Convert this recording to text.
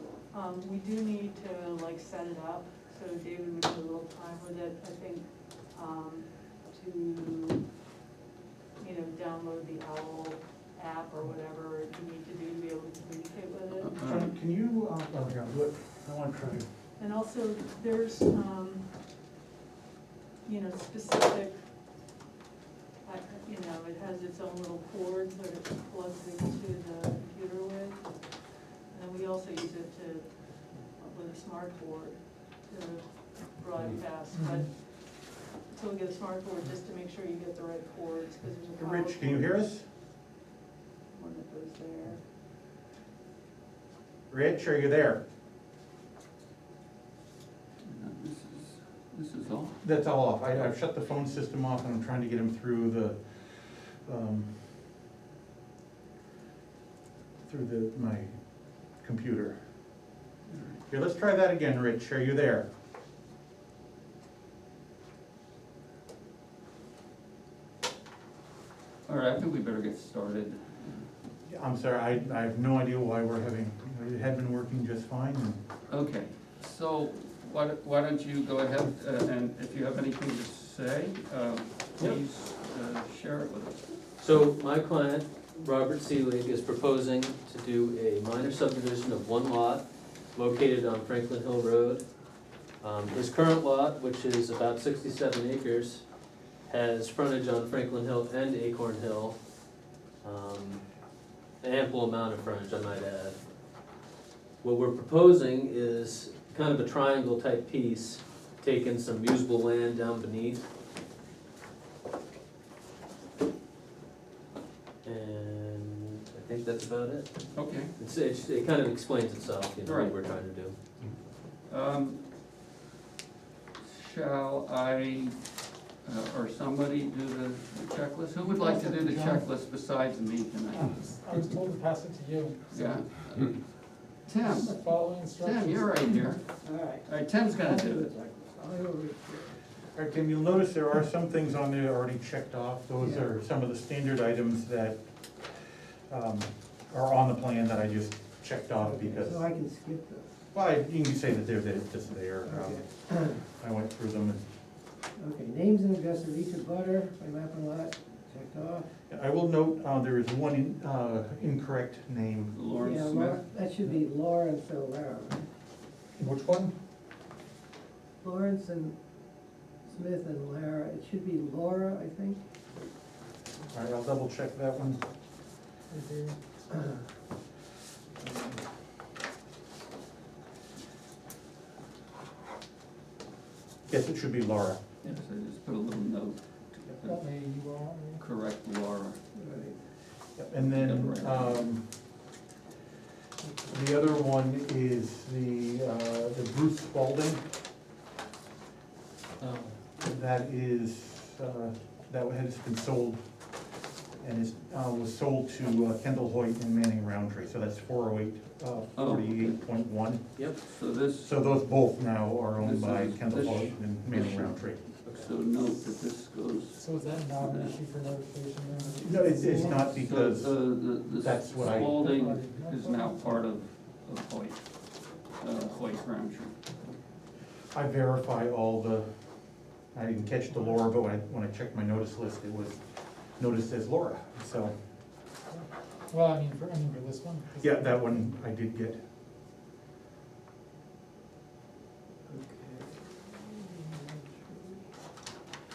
Um, we do need to like set it up, so David would have a little time with it, I think, um, to, you know, download the OWL app or whatever you need to do to be able to communicate with it. All right. Can can you, uh, oh, here, do it, I wanna try it. And also, there's, um, you know, specific, I, you know, it has its own little cord that it plugs into the computer with. And then we also use it to, with a smart board to broadcast, Mm-hmm. but until we get a smart board, just to make sure you get the right cords, because there's a. Hey, power Rich, can you hear cord, us? One that goes there. Rich, are you there? Now, This is, this is all. That's all off, I, I've shut the phone system off and I'm trying to get him through the, um, through the, my computer. All right. Here, let's try that again, Rich, are you there? All right, I think we better get started. I'm sorry, I, I have no idea why we're having, it had been working just fine and. Okay, so why, don't- why don't you go ahead uh, and if you have anything to say, um, Yep. please uh, share it with us. So my client, Robert Seelig, is proposing to do a minor subdivision of one lot located on Franklin Hill Road. Um, His current lot, which is about sixty-seven acres, has frontage on Franklin Hill and Acorn Hill. Um, An ample amount of frontage, I might add. What we're proposing is kind of a triangle-type piece, taking some usable land down beneath And I think that's about it. Okay, It's, it's, it kind of explains itself, you know, Right. what we're trying to do. um, shall I, uh, or somebody do the checklist? Who would like to do the checklist besides me tonight? I was told to pass it to you. Yeah? Tim, Following Tim, you're instructions. right here. All right. All right, Tim's gonna do it. All right, Tim, you'll notice there are some things on there already checked off. Those are some of the standard items that um, are on the plan that I just checked off because, So I can skip this. well, I- you can say that they're there, just there. Um, I went through them Okay, names and addresses of each of butter, by map and lot, checked off. and I will note, uh, there is one in- uh, incorrect name. Yeah, Lawrence Smith. Laura- That should be Lawrence O'Lara, right? Which one? Lawrence and Smith and Lara, it should be Laura, I think. All right, I'll double check that one. Okay. Yes, it should be Laura. Yes, I just put a little note to That may you are, to correct Laura. Right. Yep, And then, um, the other one is the, uh, the Bruce Spalding, Oh, that is, uh, that has been sold and is, uh, was sold to uh, Kendall Hoyt and Manning Roundtree, so that's four oh eight, uh, Oh, okay. forty-eight point one. Yep, So this, So those both now are owned This by is- Kendall this- Hoyt and Manning Roundtree. so okay. note that this goes, so is that not an issue for notification? then? No, it's, it's not so because, the, the, the that's what I- Spalding is now part of, of Hoyt, uh, Hoyt Roundtree. I verify all the, I didn't catch the Laura, but when I, when I checked my notice list, it was noticed as Laura, so. Well, I mean, for, I mean, for this one. 'cause- Yeah, that one I did get.